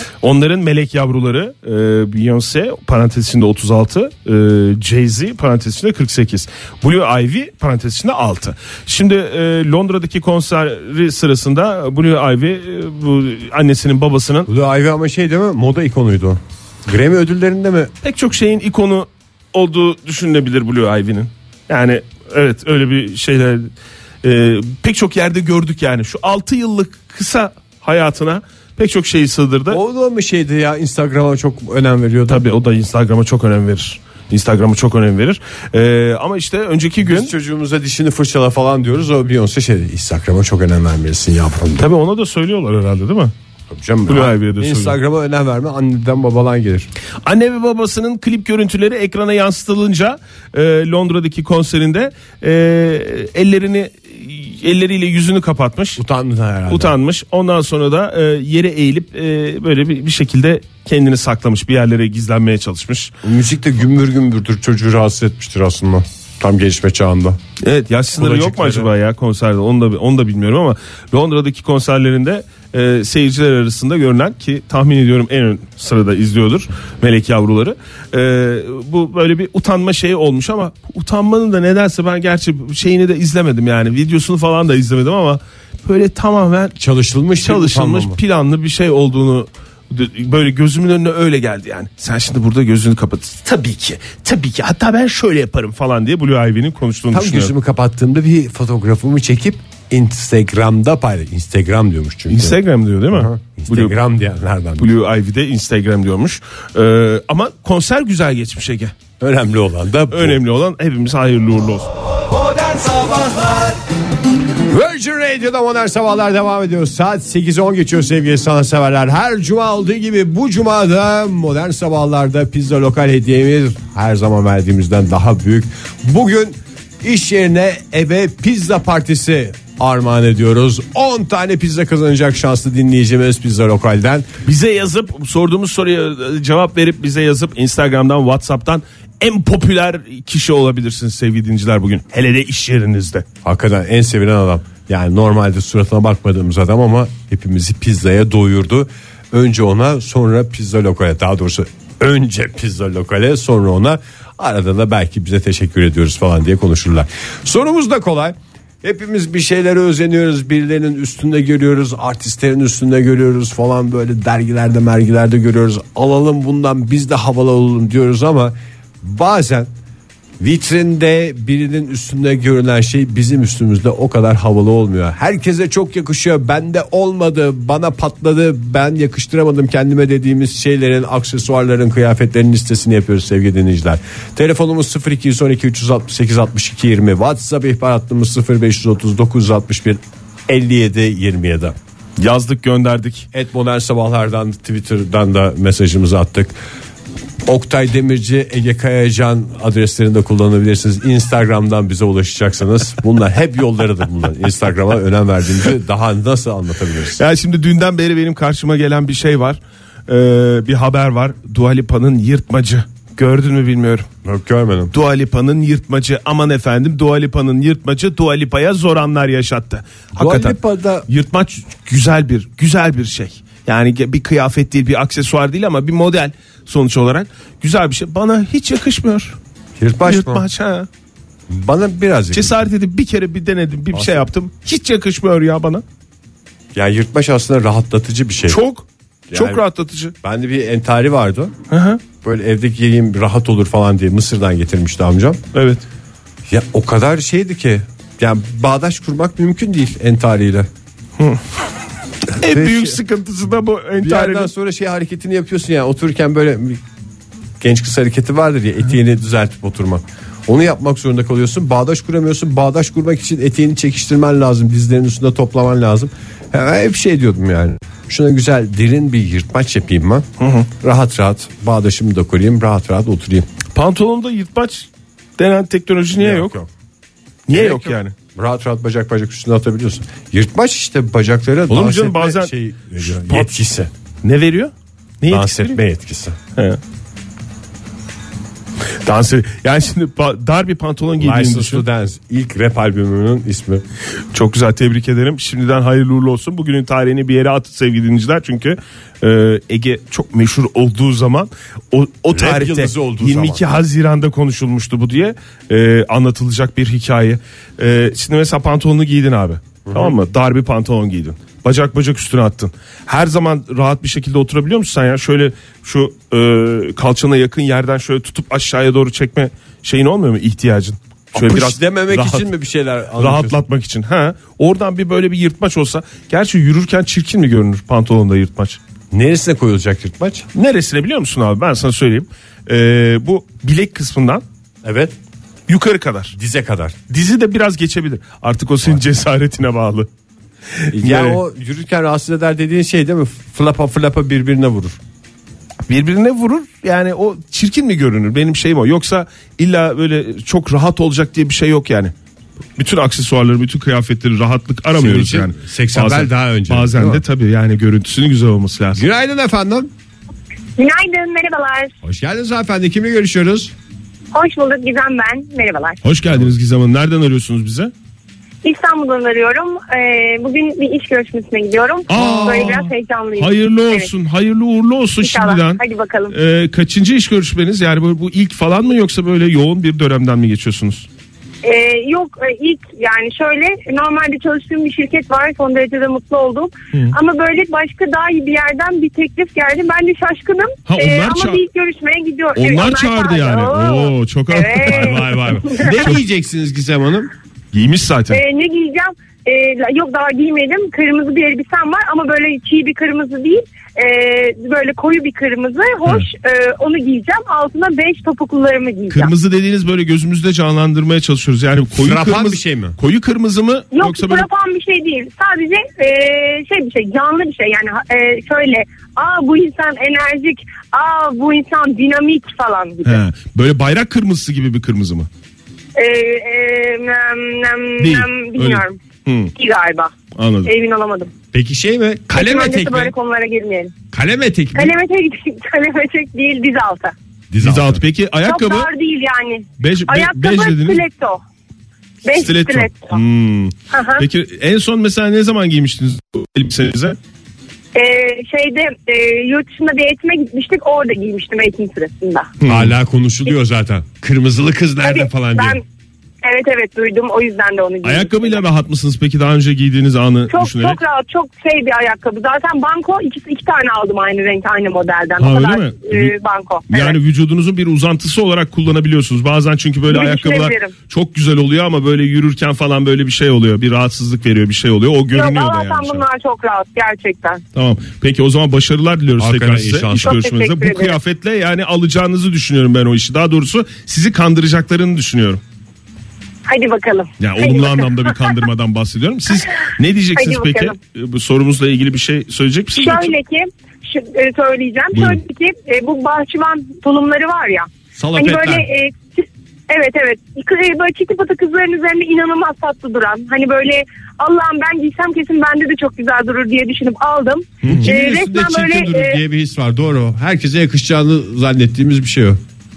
Onların melek yavruları e, Beyoncé parantez içinde 36, e, Jay-Z parantez içinde 48. Blue Ivy parantez içinde 6. Şimdi e, Londra'daki konseri sırasında Blue Ivy e, bu annesinin babasının Bu da Ivy ama şey değil mi? Moda ikonuydu. Grammy ödüllerinde mi? pek çok şeyin ikonu olduğu düşünülebilir Blue Ivy'nin. Yani evet öyle bir şeyler e, pek çok yerde gördük yani. Şu 6 yıllık kısa hayatına pek çok şeyi sığdırdı. O da mı şeydi ya Instagram'a çok önem veriyordu. Tabii o da Instagram'a çok önem verir. Instagram'a çok önem verir. E, ama işte önceki gün Biz çocuğumuza dişini fırçala falan diyoruz. O Beyoncé şey dedi, Instagram'a çok önem vermelisin yavrum. tabii ona da söylüyorlar herhalde değil mi? Tabii canım. Blue Ha, Ivy'ye de söylüyor. Instagram'a önem verme anneden babadan gelir. Anne ve babasının klip görüntüleri ekrana yansıtılınca e, Londra'daki konserinde e, ellerini elleriyle yüzünü kapatmış. Utandın herhalde. Utanmış. Ondan sonra da e, yere eğilip e, böyle bir, bir şekilde kendini saklamış. Bir yerlere gizlenmeye çalışmış. Müzik de gümbür gümbürdür çocuğu rahatsız etmiştir aslında. Tam gelişme çağında. Evet yaş sınırı yok mu Kulacıkları. acaba ya konserde? Onu da onu da bilmiyorum ama Londra'daki konserlerinde e, seyirciler arasında görünen ki tahmin ediyorum en ön sırada izliyordur Melek Yavruları. E, bu böyle bir utanma şeyi olmuş ama utanmanın da nedense ben gerçi şeyini de izlemedim yani videosunu falan da izlemedim ama böyle tamamen Çalışılmış. çalışılmış utanma mı? planlı bir şey olduğunu d- böyle gözümün önüne öyle geldi yani. Sen şimdi burada gözünü kapat. Tabii ki. Tabii ki. Hatta ben şöyle yaparım falan diye Blue Ivy'nin konuştuğunu Tam düşünüyorum. gözümü kapattığımda bir fotoğrafımı çekip Instagram'da paylaş. Instagram diyormuş çünkü. Instagram diyor değil mi? Aha, Blue, Instagram diyenlerden. Blue Ivy'de Instagram diyormuş. Ee, ama konser güzel geçmiş Ege. Önemli olan da bu. Önemli olan hepimiz hayırlı uğurlu olsun. Modern Sabahlar Virgin Radio'da modern sabahlar devam ediyor. Saat 8.10 geçiyor sevgili sanatseverler. Her cuma olduğu gibi bu cumada modern sabahlarda pizza lokal hediyemiz her zaman verdiğimizden daha büyük. Bugün iş yerine eve pizza partisi armağan ediyoruz. 10 tane pizza kazanacak şanslı dinleyicimiz pizza lokalden. Bize yazıp sorduğumuz soruya e, cevap verip bize yazıp Instagram'dan Whatsapp'tan en popüler kişi olabilirsiniz sevgili dinciler bugün. Hele de iş yerinizde. Hakikaten en sevilen adam. Yani normalde suratına bakmadığımız adam ama hepimizi pizzaya doyurdu. Önce ona sonra pizza lokale daha doğrusu önce pizza lokale sonra ona arada da belki bize teşekkür ediyoruz falan diye konuşurlar. Sorumuz da kolay. Hepimiz bir şeylere özeniyoruz. Birilerinin üstünde görüyoruz. Artistlerin üstünde görüyoruz falan böyle dergilerde mergilerde görüyoruz. Alalım bundan biz de havalı olalım diyoruz ama bazen Vitrinde birinin üstünde görünen şey bizim üstümüzde o kadar havalı olmuyor. Herkese çok yakışıyor. Bende olmadı, bana patladı, ben yakıştıramadım kendime dediğimiz şeylerin, aksesuarların, kıyafetlerin listesini yapıyoruz sevgili dinleyiciler. Telefonumuz 0212 368 62 20, WhatsApp ihbar hattımız 0539 61 57 27. Yazdık gönderdik. Et Modern Sabahlardan Twitter'dan da mesajımızı attık. Oktay Demirci, Ege Kayacan adreslerini de kullanabilirsiniz. Instagram'dan bize ulaşacaksanız. Bunlar hep yollarıdır bunlar. Instagram'a önem verdiğimizi daha nasıl anlatabiliriz? Ya şimdi dünden beri benim karşıma gelen bir şey var. Ee, bir haber var. Dua Lipa'nın yırtmacı. Gördün mü bilmiyorum. Yok görmedim. Dua Lipa'nın yırtmacı. Aman efendim Dua Lipa'nın yırtmacı Dua Lipa'ya zor anlar yaşattı. Hakikaten. Lipa'da- Yırtmaç güzel bir güzel bir şey. Yani ge- bir kıyafet değil bir aksesuar değil ama bir model sonuç olarak güzel bir şey. Bana hiç yakışmıyor. Yırtmaç mı? Yırtmaç ha. Bana birazcık. Cesaret edip bir kere bir denedim bir şey yaptım. Hiç yakışmıyor ya bana. Ya yırtmaç aslında rahatlatıcı bir şey. Çok çok Yani- rahatlatıcı. Bende bir entari vardı. Hı hı. Böyle evdeki giyim rahat olur falan diye Mısır'dan getirmişti amcam. Evet. Ya o kadar şeydi ki. Yani bağdaş kurmak mümkün değil entariyle. En Peki. büyük sıkıntısı da bu Bir yerden entarinin. sonra şey hareketini yapıyorsun ya otururken böyle bir genç kız hareketi vardır ya eteğini düzeltip oturmak. Onu yapmak zorunda kalıyorsun. Bağdaş kuramıyorsun. Bağdaş kurmak için eteğini çekiştirmen lazım. Dizlerin üstünde toplaman lazım. He, hep şey diyordum yani. Şuna güzel derin bir yırtmaç yapayım ben. Rahat rahat bağdaşımı da kurayım. Rahat rahat oturayım. Pantolonda yırtmaç denen teknoloji niye yok? Niye Gerek yok, yani? Rahat rahat bacak bacak üstüne atabiliyorsun. Yırtmaç işte bacaklara Olur mu dans canım etme bazen şey, Şu pat- yetkisi. Ne veriyor? Ne Dans etkisi veriyor? etme yetkisi. He. Dans ed- Yani şimdi pa- dar bir pantolon giydiğini License düşün. to Dance ilk rap albümünün ismi. Çok güzel tebrik ederim. Şimdiden hayırlı uğurlu olsun. Bugünün tarihini bir yere atın sevgili dinleyiciler. Çünkü e, Ege çok meşhur olduğu zaman o, o tarihte yıldızı olduğu 22 Haziran'da konuşulmuştu bu diye e, anlatılacak bir hikaye. E, şimdi mesela pantolonu giydin abi. Tamam mı? Dar bir pantolon giydin. Bacak bacak üstüne attın. Her zaman rahat bir şekilde oturabiliyor musun sen ya? Şöyle şu e, kalçana yakın yerden şöyle tutup aşağıya doğru çekme şeyin olmuyor mu ihtiyacın? Şöyle Pış dememek rahat- için mi bir şeyler anlatıyorsun? rahatlatmak için. Ha, oradan bir böyle bir yırtmaç olsa. Gerçi yürürken çirkin mi görünür pantolonda yırtmaç? Neresine koyulacak yırtmaç? Neresine biliyor musun abi? Ben sana söyleyeyim. Ee, bu bilek kısmından Evet. yukarı kadar. Dize kadar. Dizi de biraz geçebilir. Artık o senin cesaretine bağlı. Yani Nereye? o yürürken rahatsız eder dediğin şey değil mi? Flapa flapa birbirine vurur. Birbirine vurur. Yani o çirkin mi görünür? Benim şeyim o. Yoksa illa böyle çok rahat olacak diye bir şey yok yani. Bütün aksesuarları, bütün kıyafetleri rahatlık aramıyoruz için yani. 80'ler daha önce, Bazen değil de mi? tabii yani görüntüsünün güzel olması lazım. Günaydın efendim. Günaydın, merhabalar. Hoş geldiniz efendi. Kimle görüşüyoruz? Hoş bulduk Gizem ben, merhabalar. Hoş geldiniz Gizem Hanım. Nereden arıyorsunuz bize? İstanbul'dan arıyorum. Ee, bugün bir iş görüşmesine gidiyorum. Aa! Böyle biraz heyecanlıyım. Hayırlı Evet, olsun, hayırlı uğurlu olsun inşallah. şimdiden. Hadi bakalım. Ee, kaçıncı iş görüşmeniz? Yani bu, bu ilk falan mı yoksa böyle yoğun bir dönemden mi geçiyorsunuz? Ee, yok e, ilk yani şöyle normalde çalıştığım bir şirket var son derece de mutlu oldum. Ama böyle başka daha iyi bir yerden bir teklif geldi. Ben de şaşkınım. Ee, Ha, onlar ama ça- bir ilk görüşmeye gidiyor. Onlar, Evet, çağırdı yani. Oo. Oo, çok Evet. vay vay vay. ne giyeceksiniz Gizem Hanım? Giymiş zaten. Ee, ne giyeceğim? Ee, la- yok daha giymedim. Kırmızı bir elbisem var ama böyle çiğ bir kırmızı değil. Ee, böyle koyu bir kırmızı. Hoş. Ee, onu giyeceğim. Altına beş topuklularımı giyeceğim. Kırmızı dediğiniz böyle gözümüzde canlandırmaya çalışıyoruz. Yani koyu Frapan kırmızı bir şey mi? Koyu kırmızı mı Yok yoksa böyle frapan bir şey değil. Sadece ee, şey bir şey canlı bir şey. Yani e, şöyle aa bu insan enerjik, aa bu insan dinamik falan gibi. He, böyle bayrak kırmızısı gibi bir kırmızı mı? Ee, e, nem, nem, Değil, nem, bilmiyorum. öyle. Hı. Değil galiba. Anladım. Emin olamadım. Peki şey mi? Kalem Öncesi etek mi? böyle konulara girmeyelim. Kalem etek mi? Kaleme tek, kaleme tek değil diz altı. Diz Diz altı. altı. Peki ayakkabı? Çok dar değil yani. Beş- be- Ayakkabı beş dediniz. stiletto. Beş stiletto. Stiletto. Hmm. Hı hı. Peki en son mesela ne zaman giymiştiniz bu elbisenize? Ee, şeyde e, yurt dışında bir eğitime gitmiştik orada giymiştim eğitim sırasında. Hala konuşuluyor zaten. Kırmızılı kız nerede Tabii falan diye. ben- Evet evet duydum o yüzden de onu giydim. Ayakkabıyla rahat mısınız peki daha önce giydiğiniz anı çok düşünerek? çok rahat çok şey bir ayakkabı. Zaten banko ikisi iki tane aldım aynı renk aynı modelden. Ha, o öyle kadar mi? e, banko. Yani evet. vücudunuzun bir uzantısı olarak kullanabiliyorsunuz. Bazen çünkü böyle Bunu ayakkabılar düşünebilirim. çok güzel oluyor ama böyle yürürken falan böyle bir şey oluyor. Bir rahatsızlık veriyor bir şey oluyor. O görünüyor Yok, da Allah'tan yani. şu an. bunlar çok rahat gerçekten. Tamam. Peki o zaman başarılar diliyoruz Hakikaten tekrar iyi size iş şanslar. Çok görüşmenizde. teşekkür Bu ederim. kıyafetle yani alacağınızı düşünüyorum ben o işi. Daha doğrusu sizi kandıracaklarını düşünüyorum. Hadi bakalım. Yani Hadi olumlu bakalım. anlamda bir kandırmadan bahsediyorum. Siz ne diyeceksiniz Hadi peki? bakalım. E, Bu sorumuzla ilgili bir şey söyleyecek misiniz? Şöyle ki şu- e, söyleyeceğim. Buyurun. Şöyle ki e, bu bahçıvan tulumları var ya. Salafetler. Hani böyle e, çi- evet evet. Kı- e, Böyle çiti pata kızların üzerinde inanılmaz tatlı duran. Hani böyle Allah'ım ben giysem kesin bende de çok güzel durur diye düşünüp aldım. E, Kimin üstünde çirkin durur e, diye bir his var doğru. Herkese yakışacağını zannettiğimiz bir şey o.